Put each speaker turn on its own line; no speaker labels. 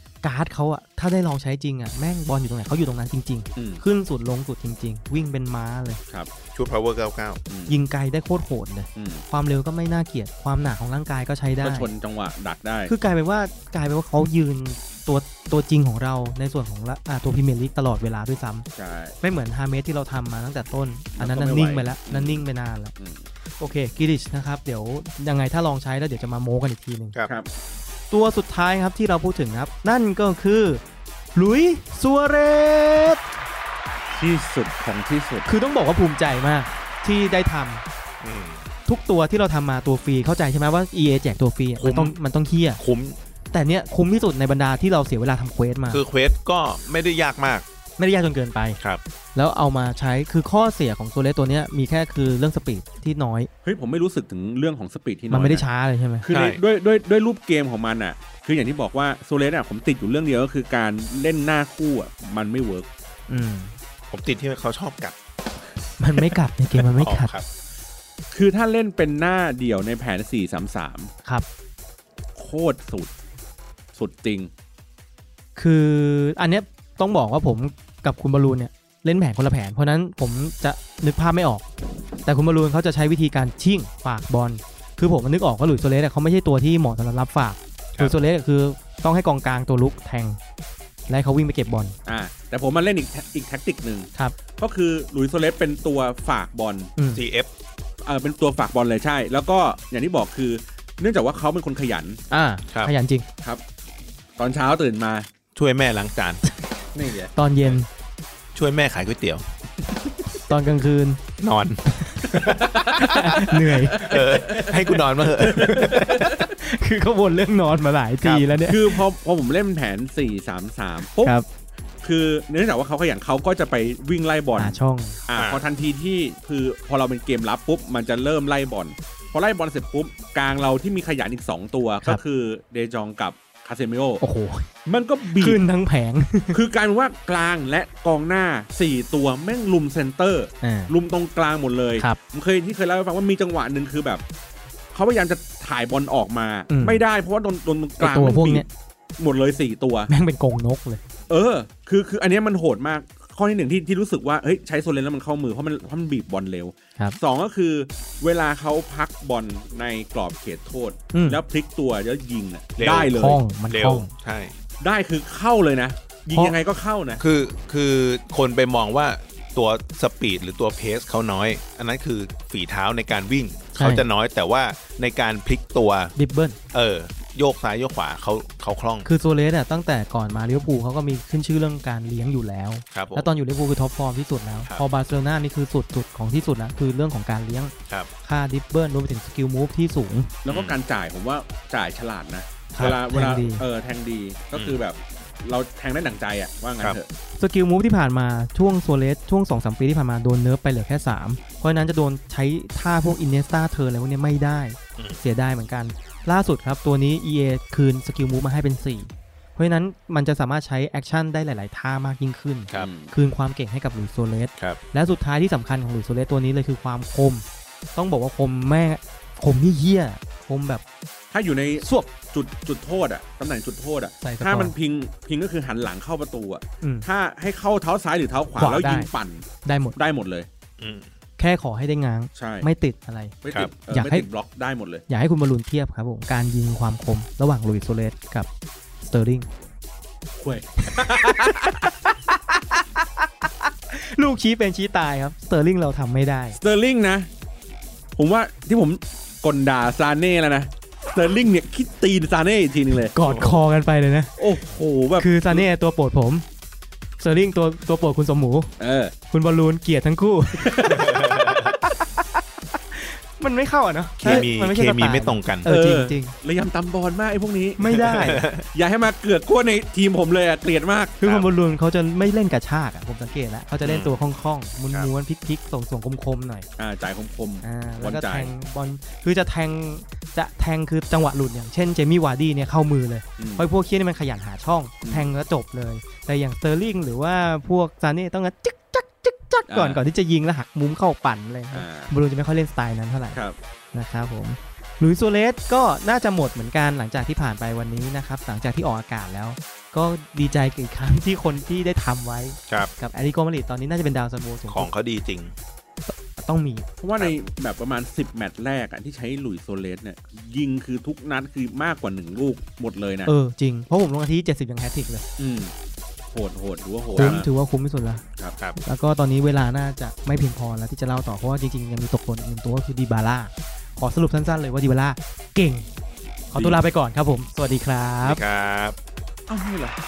การ์ดเขาอะถ้าได้ลองใช้จริงอะแม่งบอลอยู่ตรงไหนเขาอยู่ตรงนั้นจริง
อืม
ๆ ขึ้นสุดลงสุดจริง ๆ วิ่งเป็นม้าเลย
ชุด power 99
อืม
ยิงไกลได้โคตรโหดเลย
อืม
ความเร็วก็ไม่น่าเกลียด ความหนาของร่างกายก็ใช้ได้
ก็ชนจังหวะดักได้
คือกลายเป็นว่ากลายเป็นว่าเขายืนตัวตัวจริงของเราในส่วนของละอ่าตัวพรีเมียร์ลีกตลอดเวลาด้วยซ้ำ
ใช่
ไม่เหมือนฮาเมสที่เราทำมาตั้งแต่ต้น อันนั้น
เราก็
นั่
ไม่
น
ไหว
นิ่งไปแล้ว
อืม
นั่นนิ่งไปนานแล้ว
อืม
โอเคกิริชนะครับ เดี๋ยวยังไงถ้าลองใช้แล้วเดี๋ยวจะมาโม้กันอีกทีหนึ่ง
ครับ
ครับ
ตัวสุดท้ายครับที่เราพูดถึงครับ นั่นก็คือหลุยส์ซัวเรส
ที่สุดของที่สุด
คือต้องบอกว่าภูมิใจมากที่ได้ทำ
อืม
ทุกตัวที่เราทำมาตัวฟรีเข้าใจใช่ไหมว่า EA แจกตัวฟรีอะ
คุ้ม
มันต้องมันต้องเฮี้ย
คุ้ม
แต่เนี้ยคุ้มที่สุดในบรรดาที่เราเสียเวลาทำเควสมา
คือเควสก็ไม่ได้ยากมาก
ไม่ได้ยากจนเกินไป
ครับ
แล้วเอามาใช้คือข้อเสียของโซเลสตัวเนี้ยมีแค่คือเรื่องสปีดที่น้อย
เฮ้ย ผมไม่รู้สึกถึงเรื่องของสปีดที่น้อย
มันไม่ได้
ะ
ช้าเลยใช่ไหม
คือใน
ใช่
ด้วยด้วยด้วยรูปเกมของมันอ่ะ คืออย่างที่บอกว่าโซเลสอ่ะผมติดอยู่เรื่องเดียวก็คือการเล่นหน้าคู่อ่ะมันไม่เวิร์ก
อืม
ผมติดที่เขาชอบกัด
มันไม่กัดในเกมมันไม่
ออก
กัด
ครับ
คือถ้าเล่นเป็นหน้าเดียวในแผน 4-3-3
ครับ
โคตรสุด สุดจริง
คืออันเนี้ยต้องบอกว่าผมกับคุณบอลลูนเนี่ยเล่นแผนคนละแผน เพราะฉะนั้นผมจะนึกภาพไม่ออก แต่คุณบอลลูนเขาจะใช้วิธีการชิ่งฝากบอลคือผมนึกออกว่าหลุยส์โซเลสอะเขาไม่ใช่ตัวที่เหมาะสำหรับรับฝากห
ครับ
ลุยส์โซเลสอะคือต้องให้กองกลางตัวลุกแทงและให้เขาวิ่งไปเก็บบอล
อ่าแต่ผมมาเล่นอีกแทอีกแท็กติกหนึ่ง
ครับ
ก็คือหลุยส์โซเลสเป็นตัวฝากบอล
อืม
CF
เออเป็นตัวฝากบอลเลยใช่ แล้วก็อย่างที่บอกคือ เนื่องจากว่าเขาเป็นคนขยัน
อ่า
ครับ
ขยันจริง
ครับ ตอนเช้าตื่นมา
ช่วยแม่ล้างจาน
นี่แหละ
ตอนเย็น
ช่วยแม่ขายก๋วยเตี๋ยว
ตอนกลางคืน
นอน
เหนื่อย
เออ ให้กูนอนมาเถอะ
คือเขาวนเรื่องนอนมาหลายทีแล้วเนี่ย
คือพอพอผมเล่นแผน 4 3 3ปุ๊บ
ครับ
คือเนื่องจากว่าเขาขยันเขาก็จะไปวิ่งไล่บอล
หาช่อง
อ่า
อ่า
พอทันทีที่คือพอเราเป็นเกมรับปุ๊บ มันจะเริ่มไล่บอลพอไล่บอลเสร็จปุ๊บ กลางเราที่มีขยันอีก 2 ตัว
ครั
ก็
บ
คือเดจองกับคา าเซมิโอ
โอ้โห
มันก็บีบ
ขึ้นทั้งแผง
คือการว่ากลางและกองหน้า 4 ตัวแม่งลุมเซนเตอร์
อ่า
ลุมตรงกลางหมดเลย
ครับ
ผมเคยที่เคยเล่าให้ฟังว่ามีจังหวะหนึ่งคือแบบ เขาพยายามจะถ่ายบอลออกมา
อืม
ไม่ได้เพราะว่าโดนโดนตรงกลาง
ตัวพวก
มั
เนี้ย
บีบหมดเลยสี่ตัว
แม่งเป็นกรงนกเลย
เออ คือคืออันเนี้ยมันโหดมาก ข้อที่หนึ่งที่ที่รู้สึกว่าเฮ้ยใช้โซเลนแล้วมันเข้ามือเพราะมันเพราะมันบีบบอลเร็ว
ครับ
สองก็คือเวลาเขาพักบอลในกรอบเขตโทษ
อืม
แล้วพลิกตัวแล้วยิงน่ะ
เร็ว
ได้เลย
คล่องมัน
เร็
คว ล่อง
ใช่
ได้คือเข้าเลยนะ ยิง
เพราะ
ยังไงก็เข้านะ
คือคือคนไปมองว่าตัวสปีดหรือตัวเพสเขาน้อย อันนั้นคือฝีเท้าในการวิ่ง
ใช่
เขาจะน้อยแต่ว่าในการพลิกตัว
ดิบเบิล
เออ โยกซ้ายโยกขวาเขาเขาคล่อง
คือโซเลสเนี่ยตั้งแต่ก่อนมาลิเวอร์พูลเขาก็มีขึ้นชื่อเรื่องการเลี้ยงอยู่แล้ว
ครับผม
แล้วตอนอยู่ลิเวอร์พูลคือท็อปฟอร์มที่สุดแล้ว
ครับ
พอบาร์เซโลนานี่คือสุดสุดของที่สุดแล้วคือเรื่องของการเลี้ยง
ครับ
ค่าดิบเบิลรวมไปถึงสกิลมูฟที่สูง
แล้วก็การจ่ายผมว่าจ่ายฉลาดนะ
ครับ
เวลาเวลา
แทงดี
เออแทงดีก็คือแบบเราแทงได้ดั่งใจอะว่างั้นเถอะ
สกิลมูฟที่ผ่านมาช่วงโซเลสช่วง2อสปีที่ผ่านมาโดนเนิร์ฟไปเหลือแค่ 3 เพราะฉะนั้นจะโดนใช้ท่าพวกอินเนสตาเธออะไรพวกเนี้ยไม่ได้
อืม
เสียดายเหมือนกัน ล่าสุดครับ ตัวนี้ EA คืนสกิลมูฟมาให้เป็น 4 เพราะฉะนั้นมันจะสามารถใช้แอคชั่นได้หลาย ๆ ท่ามากยิ่งขึ้น
ครับ
อืม
คืนความเก่งให้กับหลุยส์โซเลส
ครับ
และสุดท้ายที่สำคัญของหลุยส์โซเลสตัวนี้เลยคือความคม ต้องบอกว่าคมแม่คมที่เหี้ยคมแบบ
ถ้าอยู่ใน
สวบ
จุดจุดโทษอะตำแหน่งจุดโทษอะ
ใส่สกอร์
ถ้ามันพิงพิงก็คือหันหลังเข้าประตูอะ
อืม
ถ้าให้เข้าเท้าซ้ายหรือเท้าขวา
ขวา
แล้วยิง
ได้
ปั่น
ได้หมด
ได้หมดเลย
อืม
แค่ขอให้ได้ง้าง
ใช่
ไม่ติดอะไร
ไม่
ครั
ติด
บ
เออ
อยาก
ไม่
ให้
ติดบล็อกได้หมดเลย
อยากให้คุณบอลลูนเทียบครับผมการยิงความคมระหว่างหลุยส์โซเลสกับสเตอร์ลิง
ห่วย
ลูกชี้เป็นชี้ตายครับสเตอร์ลิงเราทำไม่ได้
สเตอร์ลิงนะ ผมว่าที่ผมกลด่าซาเน่แล้วนะสเตอร์ลิงเนี่ยคิดตีนซาเน่อีกทีนึงเลย
กอดคอกันไปเลยนะ
โอ้โหแบบ
คือซาเน่ตัวโปรดผมสเตอร์ลิงตัวตัวโปรดคุณสมหมู
เออ
คุณบอลลูนเกลียดทั้งคู่ มันไม่เข้าอ่ะเนาะ
เคมี
นไใช่
เคมี
สตล์
ไม่ตรงกัน
เออจริงจริง
ระยำตำบอลมากไอ้พวกนี้
ไม่ได้
อย่าให้มาเกือกขั้วในทีมผมเลยอะเกลียดมาก
คือ
ค
คุ
รั
ณ
บบ
อลลูนเขาจะไม่เล่นกระชากอ่ะผมสังเกตแล้วเขาจะเล่น
อืม
ตัวคล่อง
ค
ๆ
รับ
ม้วนๆพลิกๆส่งส่งๆคมๆหน่อย
อ่าจ่ายคมคม
อ่า
วั
แล้ว
น
ก็
จ่า
แท
ย
งบอลคือจะแทงจะแทงคือจังหวะหลุดอย่างเช่นเจมี่วาร์ดี้เนี่ยเข้ามือเลย
ๆอืม
เพราะพวกเคี้ยนี่มันขยันหาช่อง
อืม
แทงแล้วจบเลย แต่อย่างสเตอร์ลิงหรือว่าพวกซาเน่ต้องงั้นจึ๊กจักจึ๊กจักก่อน
อ่า
ก่อนที่จะยิงแล้วหักมุมเข้าปั่นเลย
อ่า
บอลลูนจะไม่ค่อยเล่นสไตล์นั้นเท่าไหร่
ครับ
นะครับผมหลุยส์โซเลสก็น่าจะหมดเหมือนกันหลังจากที่ผ่านไปวันนี้นะครับหลังจากที่ออกอากาศแล้ว ก็ดีใจอีกครั้งที่คนที่ได้ทำไว้
ครับ
กับแอริโกมาริตอนนี้น่าจะเป็นดาวซันโบสูง
ข
สุ
องเขาดีจริง
ดต้องมี
เพราะว่าในแบบประมาณ 10 แมตช์แรกอะที่ใช้หลุยส์โซเลสเนี่ย ยิงคือทุกนัดคือมากกว่า 1 ลูกหมดเลยนะ
เออจริงเพราะผมลงอาทิตย์70ยังแฮตทริกเลย
ืมโหดโหดถือว่าโหด
คุ้ม
มาก
ถือว่าคุ้มที่สุดแล้ว
ครับครับ
แล้วก็ตอนนี้เวลาน่าจะไม่เพียงพอแล้วที่จะเล่าต่อ เพราะว่าจริงๆ ยังมีตกหล่นอีกหนึ่งตัวก็คือดีบาร่าขอสรุปสั้นๆ เลยว่าดีบาร่าเก่ง ขอตัวลาไปก่อนครับผม สวัสดีครับ
ครับ
เอ้าไม่เหรอ